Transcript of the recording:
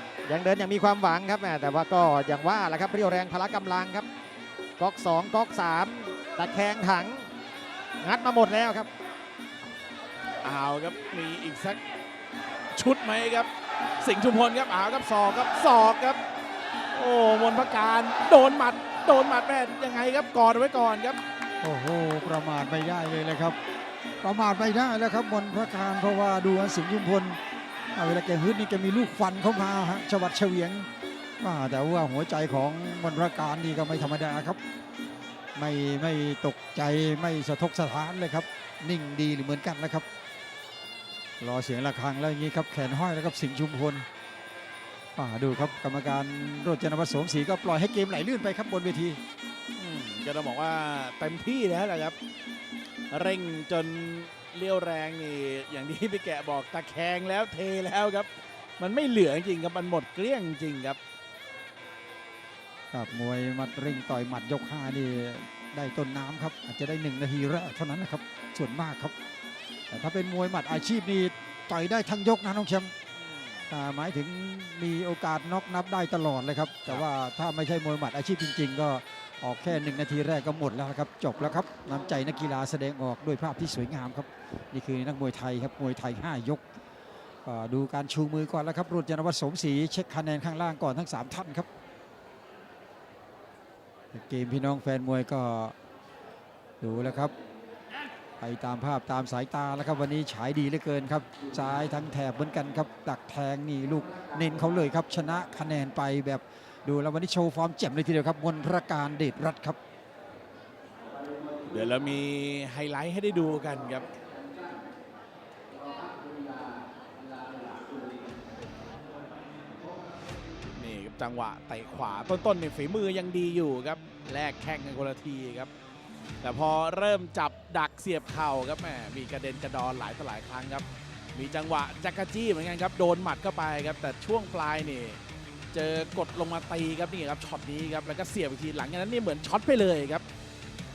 ยังเดินอย่างมีความหวังครับแต่ว่าก็อย่างว่าแหละครับเรียวแรงพละกำลังครับก๊อก2ก๊อก3ตะแคงถัง งัดมาหมดแล้วครับเอาครับมีอีกสักชุดไหมครับ สิงห์ชุมพลครับเอาครับศอกครับศอกครับ โอ้มนต์พระการโดนหมัด โดนหมัดแม่ยังไงครับกอดเอาไว้ก่อนครับ โอ้โห ประมาทไม่ได้เลยนะครับ ประมาทไม่ได้แล้วครับมนต์พระการเพราะว่าดูว่าสิงห์ยุมพลอ่าเวลาแกฮึดนี่แกมีลูกฟันเข้ามาฮะชวัดเฉวียงอ่าแต่ว่าหัวใจของมนต์พระการนี่ก็ไม่ธรรมดาครับ ไม่ไม่ตกใจไม่สะทกสะท้านเลยครับ นิ่งดีเหมือนกันนะครับ รอเสียงะระฆังแล้วอย่างนี้ครับแขนห้อยแล้วครับสิงห์ชุมพลอ่าดูครับกรรมการโรจนวัฒน์สมศรีก็ปล่อยให้เกมไหลลื่นไปครับบนเวทีอืมก็ต้องบอกว่าเต็มที่แล้วแหละครับ เร่งจนเลี้ยวแรงนี่อย่างที่พี่แกะบอกตะแคงแล้วเทแล้วครับ มันไม่เหลือจริงครับมันหมดเกลี้ยงจริงครับ ครับมวยหมัดเร่งต่อยหมัดยกห้านี่ได้ต้นน้ำครับ อาจจะได้หนึ่งนาทีแรกเท่านั้นนะครับ ส่วนมากครับ แต่ถ้าเป็นมวยหมัดอาชีพนี่ต่อยได้ทั้งยกนะน้องแชมป์หมายถึงมีโอกาสน็อกนับได้ตลอดเลยครับ แต่ว่าถ้าไม่ใช่มวยหมัดอาชีพจริง ๆ ก็ออกแค่หนึ่งนาทีแรกก็หมดแล้วครับ จบแล้วครับน้ำใจนักกีฬาแสดงออกด้วยภาพที่สวยงามครับ นี่คือนักมวยไทยครับมวยไทย 5 ยก ดูการชูมือก่อนแล้วครับรุ่นจนวัฒน์สมศรีเช็คคะแนนข้างล่างก่อนทั้งสามท่านครับ เกมพี่น้องแฟนมวยก็ดูแล้วครับ ไปตามภาพตามสายตาแล้วครับวันนี้ฉายดีเหลือเกินครับซ้ายทั้งแถบเหมือนกันครับดักแทงนี่ลูกเน้นเขาเลยครับ ชนะคะแนนไปแบบดูแล้ววันนี้โชว์ฟอร์มเจ็บเลยทีเดียวครับมนพระการเดชรัตน์ครับ เดี๋ยวเรามีไฮไลท์ให้ได้ดูกันครับ นี่ครับ จังหวะเตะขวาต้นๆเนี่ยฝีมือยังดีอยู่ครับแลกแข้งกันคนละทีครับ แต่พอเริ่มจับดักเสียบเข่าครับแหมมีกระเด็นกระดอนหลายต่อหลายครั้งครับ มีจังหวะจักรจี้เหมือนกันครับโดนหมัดเข้าไปครับ แต่ช่วงปลายนี่เจอกดลงมาตีครับนี่ครับช็อตนี้ครับแล้วก็เสียบอีกทีหลังจากนั้นนี่เหมือนช็อตไปเลยครับ